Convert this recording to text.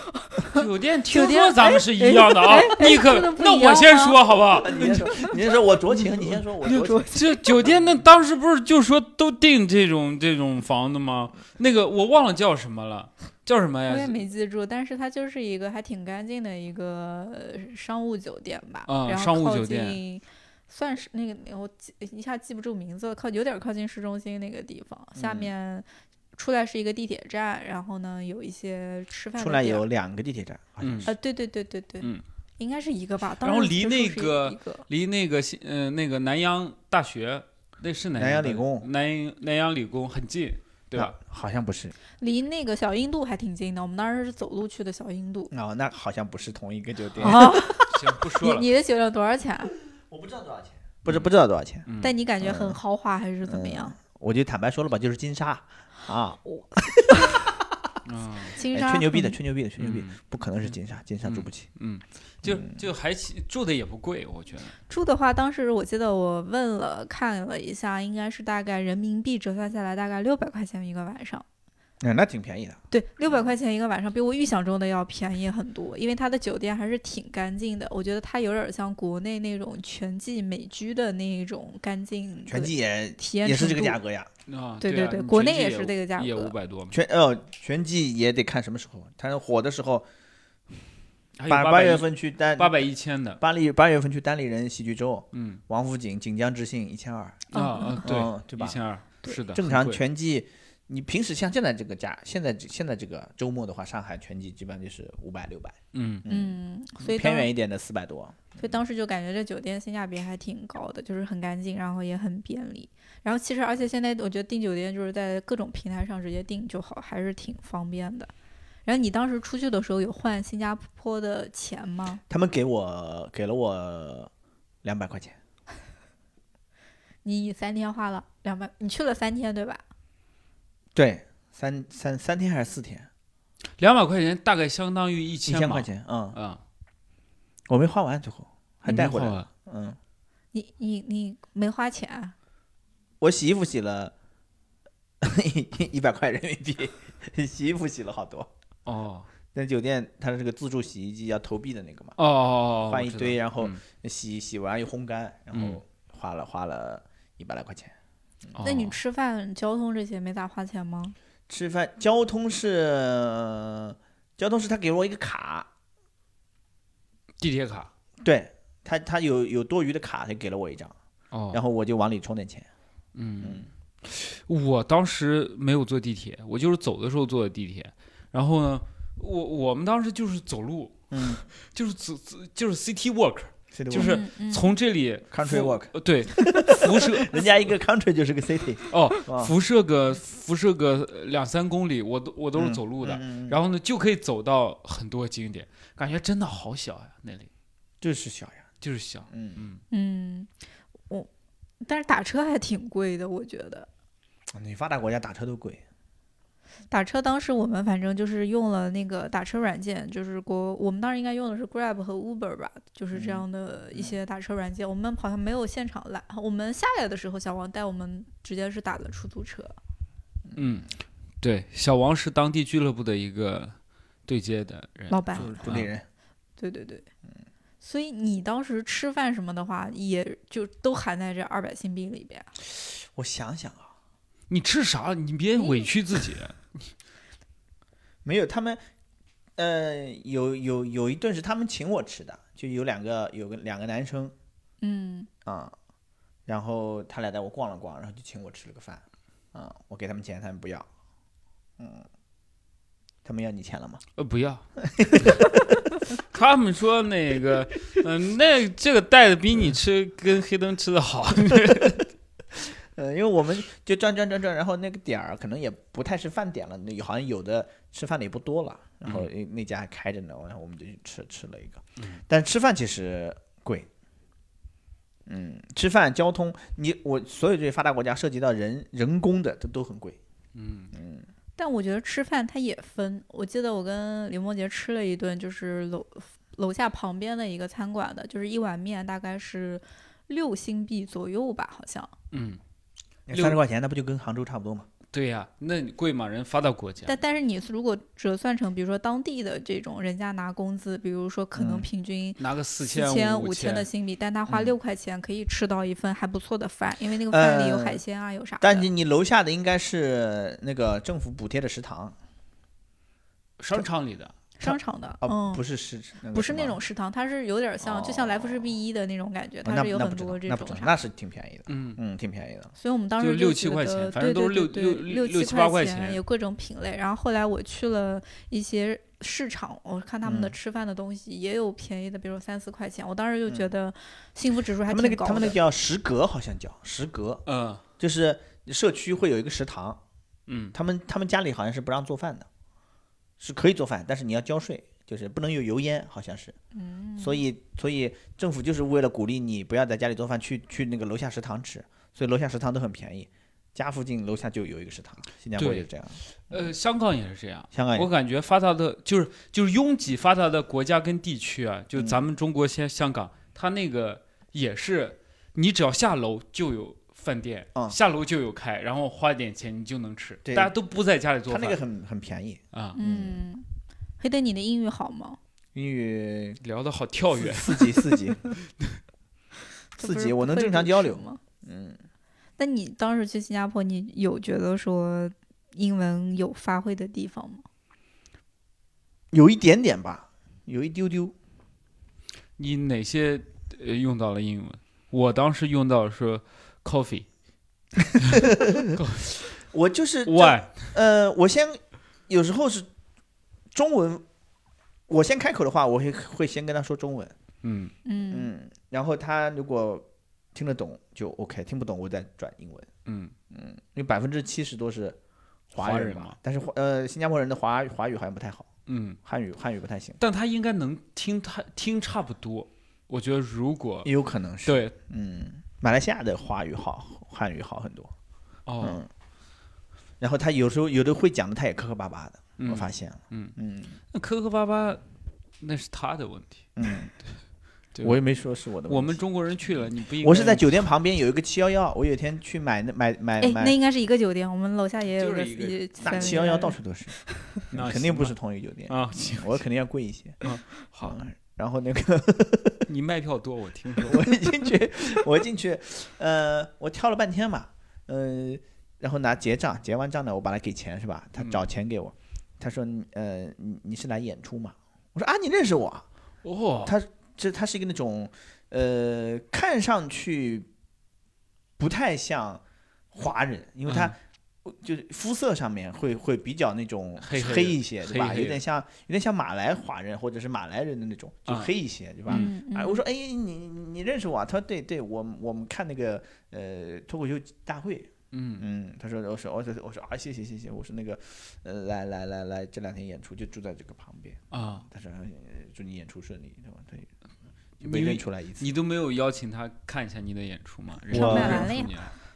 酒店听酒店说咱们是一样的啊哎，哎你说可得不一那样啊我先吗说好 不好？你先说，你先说，我酌情，你先说，我酌情。这酒店那当时不是就说都订这种这种房的吗？那个我忘了叫什么了，叫什么我也呀？没记住，但是它就是一个还挺干净的一个呃商务酒店吧，啊然后商务靠酒店近算是那个我记一下记不住名字了，靠有点靠近市中心那个地方，下嗯面出来是一个地铁站，然后呢有一些吃饭的出来地儿有两个地铁站，好像嗯啊，是对对对对对，嗯应该是一个吧。当然后时离就说那是个一个离那个新呃那个南洋大学，那是南南洋大理学工，南南洋理工很近，对吧？？那好像不是，离那个小印度还挺近的，我们当时是走路去的小印度。哦，那好像不是同一个酒店。啊，行，不说了。你你的酒店多少钱啊？我不知道多少钱，不是不知道多少钱，嗯但你感觉很嗯豪华还是怎么样？我就坦白说了吧，就是金沙啊，嗯金哎沙吹牛逼的，很吹牛逼的，吹牛逼的嗯，不可能是金沙，金沙住不起。嗯，就嗯就还行住的也不贵，我觉得。住的话，当时我记得我问了看了一下，应该是大概人民币折算下来大概六百块钱一个晚上。嗯，那挺便宜的。对，六百块钱一个晚上，比我预想中的要便宜很多，因为它的酒店还是挺干净的。我觉得它有点像国内那种全季美居的那种干净，全季也体验也是这个程度价格呀，啊，对对对，啊国内全季也也是这个价也五格。百多嘛。全哦全季也得看什么时候，它火的时候，还有八八月份去单八百一千的，巴黎八月份去单立人喜剧周，嗯王府井锦江之信一千二，啊啊对，嗯对一吧？千二，对是的，正很常贵全季，你平时像现在这个价，现在这现在这个周末的话，上海全季基本上就是五百六百，嗯嗯，所以偏当远一点的四百多。所以当时就感觉这酒店性价比还挺高的，就是很干净，然后也很便利。然后其实，而且现在我觉得订酒店就是在各种平台上直接订就好，还是挺方便的。然后你当时出去的时候有换新加坡的钱吗？他们给我给了我两百块钱，你三天花了两百，你去了三天对吧？对，三三三天还是四天？两百块钱大概相当于一一千千块钱，嗯，啊，我没花完，最后还带回来你了，好啊嗯，你你你没花钱啊？我洗衣服洗了 一百块人民币， 洗衣服洗了好多。哦那酒店它是个自助洗衣机要投币的那个嘛，哦哦，换我一知堆道然后嗯洗洗完又烘干，然嗯后花了花了一百来块钱。那你哦吃饭、交通这些没咋花钱吗？吃饭交通是交通是他给我一个卡，地铁卡对他他有有多余的卡，他给了我一张，哦，然后我就往里充点钱。嗯，我当时没有坐地铁，我就是走的时候坐的地铁。然后呢，我我们当时就是走路，嗯， 就是走走就是 city walk，是的，就我是嗯嗯从这里 country 辐 walk，呃 对辐射人家一个 country 就是个 city，哦哇辐射个辐射个呃两三公里，我都我都是嗯走路的。嗯嗯嗯然后呢，就可以走到很多景点，感觉真的好小呀，那里就是小呀，就是小。嗯，嗯，嗯，我但是打车还挺贵的，我觉得你发达国家打车都贵，打车当时我们反正就是用了那个打车软件，就是国我们当时应该用的是 Grab 和 Uber 吧，就是这嗯样的一嗯些打车软件。我们好像没有现场来，我们下来的时候，小王带我们直接是打的出租车。嗯，对，小王是当地俱乐部的一个对接的人，啊老板，主主理人对对对，嗯所以你当时吃饭什么的话，也就都含在这二百新币里边。我想想啊，你吃啥？你别委屈自己。没有他们，呃，有有有一顿是他们请我吃的，就有两个有个两个男生嗯，啊、然后他俩带我逛了逛，然后就请我吃了个饭，啊、我给他们钱，他们不要，嗯，他们要你钱了吗？呃，不 要。他们说那个，嗯、那这个带的比你吃跟黑灯吃的好。 呃，因为我们就转转转转，然后那个点儿可能也不太是饭点了，那好像有的吃饭的也不多了，然后那那家还开着呢，然后我们就去吃吃了一个，但吃饭其实贵，嗯，吃饭、交通，你我所有这些发达国家涉及到人人工的，都都很贵，嗯，但我觉得吃饭它也分。我记得我跟林梦洁吃了一顿，就是楼楼下旁边的一个餐馆的，就是一碗面大概是六新币左右吧，好像。嗯，六三十块钱那不就跟杭州差不多吗？对呀、那你贵吗？人发达国家。但但是你如果折算成，比如说当地的这种人家拿工资，比如说可能嗯平均拿个四四千五千的新币，但他花嗯六块钱可以吃到一份还不错的饭，因为那个饭里有呃海鲜啊，有啥的。但你你楼下的应该是那个政府补贴的食堂商场里的。商场的，啊，嗯，不是食那个不是什那么种食堂，它是有点像，就像莱福士 B 一的那种感觉，哦它那是有那很不知道多这那不种知道啥那是挺便宜的，嗯，嗯，挺便宜的。所以我们当就时六就七觉块钱得反正对都是对六对六对六七七八块钱，钱有各种品类。然后后来我去了一些市场，我看他们的嗯吃饭的东西也有便宜的，比如三四块钱。我当时就觉嗯得幸福指数还他挺们那个高他们那的个叫食阁，好像叫食阁，嗯就是社区会有一个食堂，嗯他们他们家里好像是不让做饭的，是可以做饭，但是你要交税，就是不能有油烟，好像是。嗯。所以所以政府就是为了鼓励你不要在家里做饭，去去那个楼下食堂吃，所以楼下食堂都很便宜，家附近楼下就有一个食堂，新加坡对就是这样，呃，香港也是这样。香港我也感觉发达的，就是就是拥挤发达的国家跟地区啊，嗯就咱们中国先香港，它那个也是，你只要下楼就有饭店，嗯下楼就有开，然后花点钱你就能吃，对大家都不在家里做他饭那个很很便宜，啊、嗯，黑灯，你的英语好吗？英语聊的好跳跃，四级 四级这不四级，是我不能会正常主交持流。吗？嗯。那你当时去新加坡，你有觉得说英文有发挥的地方吗？有一点点吧，有一丢丢。你哪些呃用到了英文？我当时用到是 coffee 我就是这 one，呃，我先有时候是中文，我先开口的话，我会会先跟他说中文，嗯，嗯嗯，然后他如果听得懂就 OK，听不懂我再转英文，嗯，因为百分之七十多是华华人人嘛，嘛但是华呃新加坡人的华华语好像不太好，嗯，汉语汉语不太行，但他应该能听他听差不多。我觉得如果也有可能是，哦对嗯，马来西亚的华语好，汉语好很多，哦，嗯，然后他有时候有的会讲的，他也磕磕巴巴的，嗯我发现了，嗯嗯那磕磕巴巴那是他的问题。嗯，对我也没说是我的问题，我们中国人去了，你不应该我是在酒店旁边有一个七幺幺，我有一天去买那买买哎，那买，应该是一个酒店，我们楼下也有呃就是一个一那三七幺幺到处都是，嗯那肯定不行是同一个酒店，啊，行我肯定要贵一些。好，嗯然后那个 你卖票多，我听说我一进去，我一进去，呃，我挑了半天嘛，呃，然后拿结账，结完账呢，我把他给钱是吧？他嗯找钱给我，他说，呃，你你是来演出嘛？我说啊，你认识 我啊？哦，这他是一个那种，呃，看上去不太像华人，因为嗯他、就是肤色上面会会比较那种黑黑的一些，对吧？黑黑的有点像有点像马来华人或者是马来人的那种，就啊黑一些，对吧？嗯哎，我说，哎，你你你认识我、啊？他说，对对，我们我们看那个呃脱口秀大会，嗯嗯，他说，我说，我说，我说啊，谢谢谢谢，我说那个，呃，来来来来，这两天演出就住在这个旁边，啊，他说，呃祝你演出顺利，对吧？对，就因被认为出来一次。你都没有邀请他看一下你的演出嘛，人我家上麦完了认呀出你了，